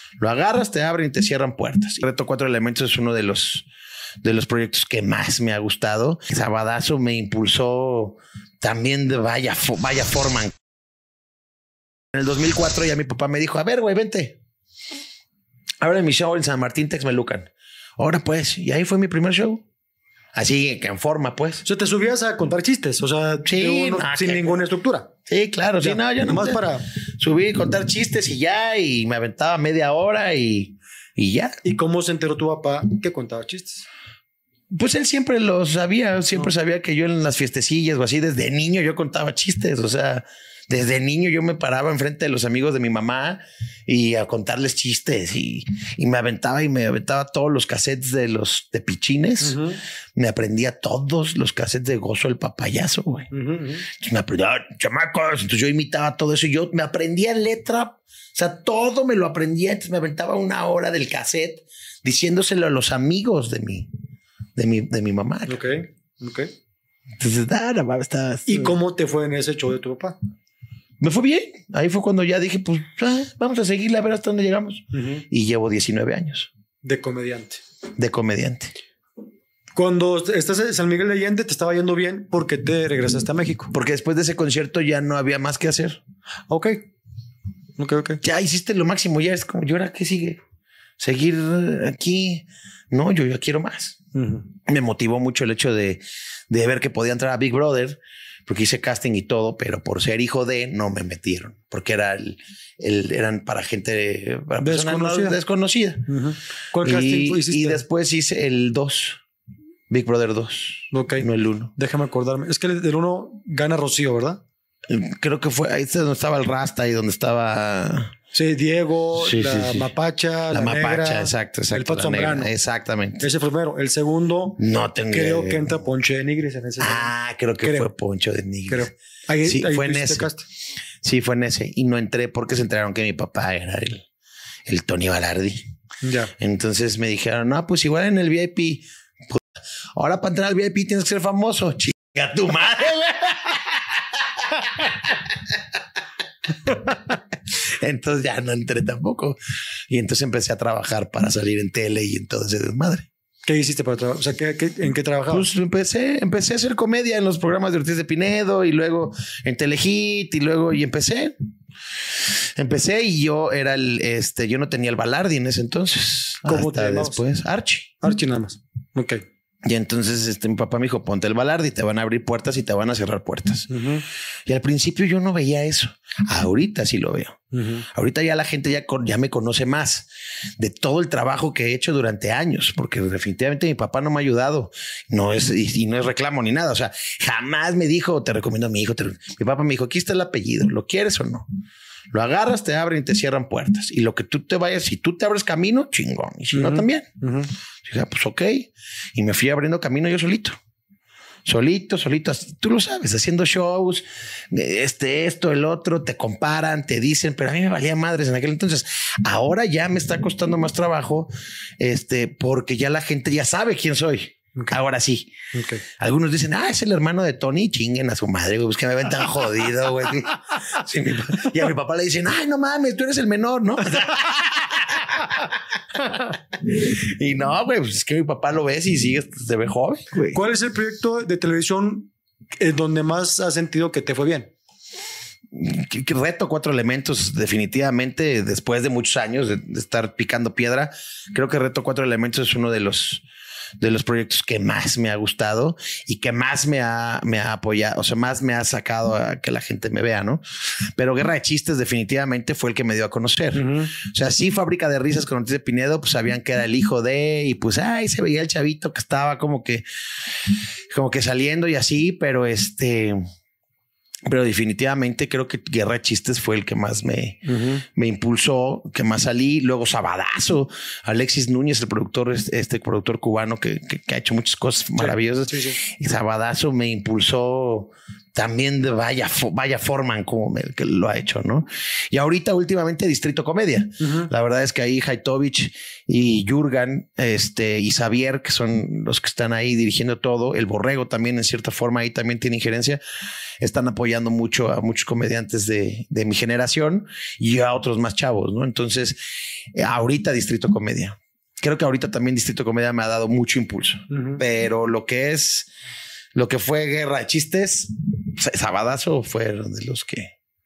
Lo agarras, te abren y te cierran puertas. Reto Cuatro Elementos es uno de los, de los proyectos que más me ha gustado. Sabadazo me impulsó también de vaya, vaya forma. En el 2004 ya mi papá me dijo, a ver, güey, vente. Ahora mi show en San Martín Texmelucan. Ahora pues, y ahí fue mi primer show. Así que en forma, pues. O sea, te subías a contar chistes, o sea, sin ninguna estructura. Sí, claro, sí, no, yo nomás para subir, contar chistes y ya, y me aventaba media hora y, y ya. ¿Y cómo se enteró tu papá que contaba chistes? Pues él siempre lo sabía, siempre sabía que yo en las fiestecillas o así, desde niño yo contaba chistes, o sea, desde niño yo me paraba enfrente de los amigos de mi mamá y a contarles chistes y, me aventaba y me aventaba todos los cassettes de los de pichines. Me aprendía todos los cassettes de Gozo el Papayazo, güey. me aprendía, chamacos. Entonces yo imitaba todo eso y yo me aprendía letra. O sea, todo me lo aprendía. Entonces me aventaba una hora del cassette diciéndoselo a los amigos de mi, de mi, de mi mamá. Ok, ok. Entonces, nada, está, ¿Y cómo te fue en ese show de tu papá? me fue bien. Ahí fue cuando ya dije, pues ah, vamos a seguirle a ver hasta dónde llegamos. Y llevo 19 años. De comediante. De comediante. Cuando estás en San Miguel de Allende te estaba yendo bien porque te regresaste a México. Porque después de ese concierto ya no había más que hacer. Ok. Ok, ok. Ya hiciste lo máximo. Ya es como, ¿y ahora qué sigue? Seguir aquí. No, yo ya quiero más. Me motivó mucho el hecho de, de ver que podía entrar a Big Brother porque hice casting y todo, pero por ser hijo de no me metieron, porque era el, eran para gente desconocida. desconocida. ¿Cuál casting hiciste? Y después hice el 2, Big Brother 2, ok no el 1. Déjame acordarme. Es que el del 1 gana Rocío, ¿verdad? Creo que fue ahí donde estaba el Rasta y donde estaba Sí, Diego, la Mapacha, la, Mapacha, exacto, exacto. El Pato Zambrano. Exactamente. Ese fue primero. El segundo, no tengo creo que entra Poncho de Nigris en ese. Ah, creo que fue Poncho de Nigris. Creo. Ahí, sí, fue en ese. Sí, fue en ese. Y no entré porque se enteraron que mi papá era el, el Tony Balardi. Ya. Entonces me dijeron, no, pues igual en el VIP. ahora para entrar al VIP tienes que ser famoso. Chica tu madre. entonces ya no entré tampoco. Y entonces empecé a trabajar para salir en tele y en todo ese desmadre. ¿Qué hiciste para trabajar? O sea, en qué trabajabas? Pues empecé, empecé a hacer comedia en los programas de Ortiz de Pinedo y luego en Telehit y luego y empecé. Empecé y yo era el, este, yo no tenía el Balardi en ese entonces. ¿Cómo te después? Archie. Archie nada más. Ok. Y entonces este, mi papá me dijo, ponte el balardi, te van a abrir puertas y te van a cerrar puertas. Y al principio yo no veía eso. Ahorita sí lo veo. Ahorita ya la gente ya, ya me conoce más de todo el trabajo que he hecho durante años, porque definitivamente mi papá no me ha ayudado. No es, y, no es reclamo ni nada. O sea, jamás me dijo, te recomiendo a mi hijo. mi papá me dijo, aquí está el apellido, ¿lo quieres o no? Lo agarras, te abren y te cierran puertas. Y lo que tú te vayas, si tú te abres camino, chingón. Y si no, también. Dije, pues ok. Y me fui abriendo camino yo solito. Solito, solito, tú lo sabes, haciendo shows, este, esto, el otro, te comparan, te dicen, pero a mí me valía madres en aquel entonces. Ahora ya me está costando más trabajo, este, porque ya la gente ya sabe quién soy. Ahora sí. Algunos dicen, ah, es el hermano de Tony, chinguen a su madre, güey, es que me ven tan jodido, güey. y a mi papá le dicen, ay, no mames, tú eres el menor, ¿no? y no, güey, pues es que mi papá lo ves y sigue, se ve joven, güey. ¿Cuál es el proyecto de televisión en donde más has sentido que te fue bien? reto cuatro elementos definitivamente después de muchos años de, estar picando piedra creo que reto cuatro elementos es uno de los de los proyectos que más me ha gustado y que más me ha, me ha apoyado, o sea, más me ha sacado a que la gente me vea, ¿no? Pero Guerra de Chistes definitivamente fue el que me dio a conocer. O sea, sí, Fábrica de Risas con Ortiz de Pinedo, pues sabían que era el hijo de, y pues, ay, se veía el chavito que estaba como que, como que saliendo y así, pero este pero definitivamente creo que Guerra de Chistes fue el que más me, me impulsó, que más salí. Luego Sabadazo, Alexis Núñez, el productor, este productor cubano que, ha hecho muchas cosas maravillosas. Y Sabadazo me impulsó también de vaya, vaya forman como el que lo ha hecho, ¿no? Y ahorita últimamente Distrito Comedia. La verdad es que ahí Haitovich y Jurgan, este, y Xavier, que son los que están ahí dirigiendo todo, el Borrego también en cierta forma ahí también tiene injerencia, están apoyando mucho a muchos comediantes de, de mi generación y a otros más chavos, ¿no? Entonces, ahorita Distrito Comedia. Creo que ahorita también Distrito Comedia me ha dado mucho impulso, pero lo que es lo que fue Guerra de Chistes, Sabadazo fueron de los que.